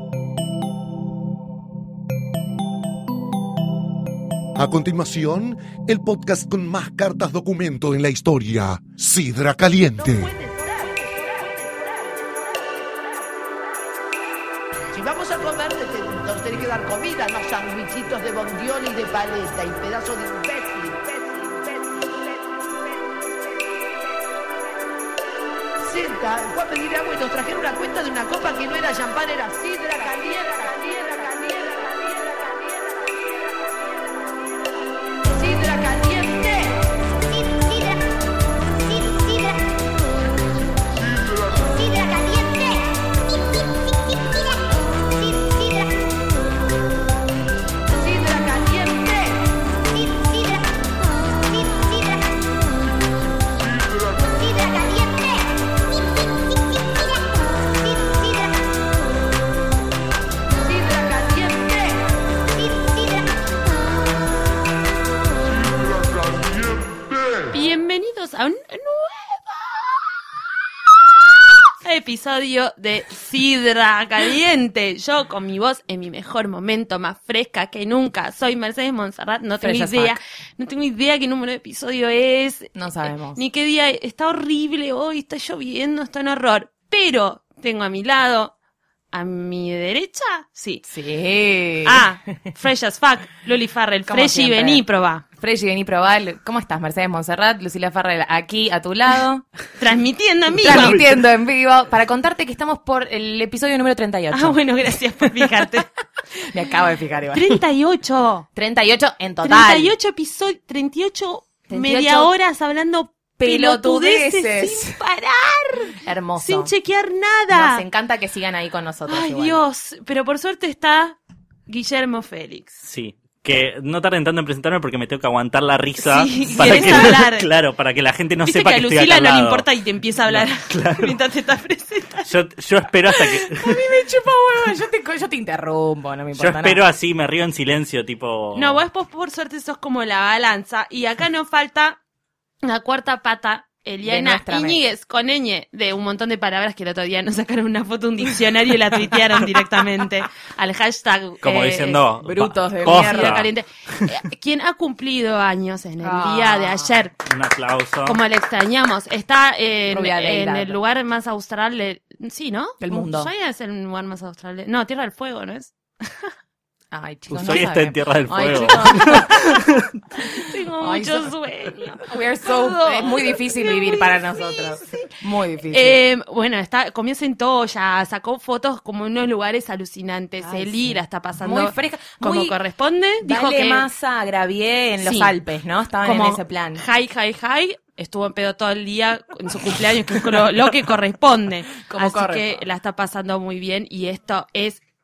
A continuación, el podcast con más cartas documento en la historia, Sidra Caliente. Si vamos a comer, te- te- nos tenés que dar comida, no sandwichitos de bondiol y de paleta y pedazo de imbécil. Senta, fue a pedir agua y nos trajeron una cuenta de una copa que no era champán, era sidra caliente, caliente, caliente, caliente, caliente. Sidra caliente. Sidra caliente. Sidra caliente. Bienvenidos a un nuevo episodio de Sidra Caliente. Yo con mi voz en mi mejor momento, más fresca que nunca. Soy Mercedes Monserrat, no tengo Fresh as idea. fuck. No tengo idea qué número de episodio es. eh, No sabemos. Ni qué día. es. Está horrible hoy, está lloviendo, está un horror. Pero tengo a mi lado, a mi derecha, sí. Sí. Ah, Fresh as fuck, Loli Farrell, Como Fresh y siempre. vení, probá. Freshy, vení probar. ¿Cómo estás, Mercedes Monserrat? Lucila Farrell, aquí a tu lado. Transmitiendo en vivo. transmitiendo en vivo. Para contarte que estamos por el episodio número 38. Ah, bueno, gracias por fijarte. Me acabo de fijar igual. 38. 38 en total. 38 episodios, 38, 38 media horas hablando pelotudeces, pelotudeces. sin parar, Hermoso. sin chequear nada. Nos encanta que sigan ahí con nosotros. Ay, igual. Dios, pero por suerte está Guillermo Félix. Sí. Que no tarden tanto en presentarme porque me tengo que aguantar la risa. Sí, querés hablar. Claro, para que la gente no Viste sepa que que, a estoy acá Lucila al no le lado. importa y te empieza a hablar No, claro. mientras te estás presentando. Yo, yo espero hasta que. A mí me chupa huevo. Yo te, yo te interrumpo, no me Yo importa. nada. espero así, me río en silencio, tipo. No, vos vos por suerte sos como la balanza y acá nos falta la cuarta pata. Eliana nuestra mesa. Iñiguez con ñ de un montón de palabras que el otro día nos sacaron una foto de un diccionario y la tuitearon directamente al hashtag Como eh, diciendo. brutos "Pa- de costa". Sidra Caliente. Eh, Quien ha cumplido años en el Ah. día de ayer, Un aplauso. como le extrañamos, está en, Rubia en Deidad. el lugar más austral de- Sí, ¿no? Del mundo. Ushuaia es el lugar más austral de- No, Tierra del Fuego, ¿no es? Ay, chicos. Ushuaia no está saben. en Tierra del Ay, Fuego. chicos. Tengo Ay, mucho so- sueño. We are so- es muy difícil Es vivir muy para difícil. nosotros. Muy difícil. Eh, bueno, está, comió centolla, sacó fotos como en unos lugares alucinantes. Ay, el sí. IRA está pasando muy fresca. como muy- corresponde. Dijo Dale que masa Gravier en los Sí. Alpes, ¿no? Estaban como en ese plan. Hi, hi, hi. Estuvo en pedo todo el día en su cumpleaños, que es lo, lo que corresponde. Como Así corresponde. que la está pasando muy bien y esto es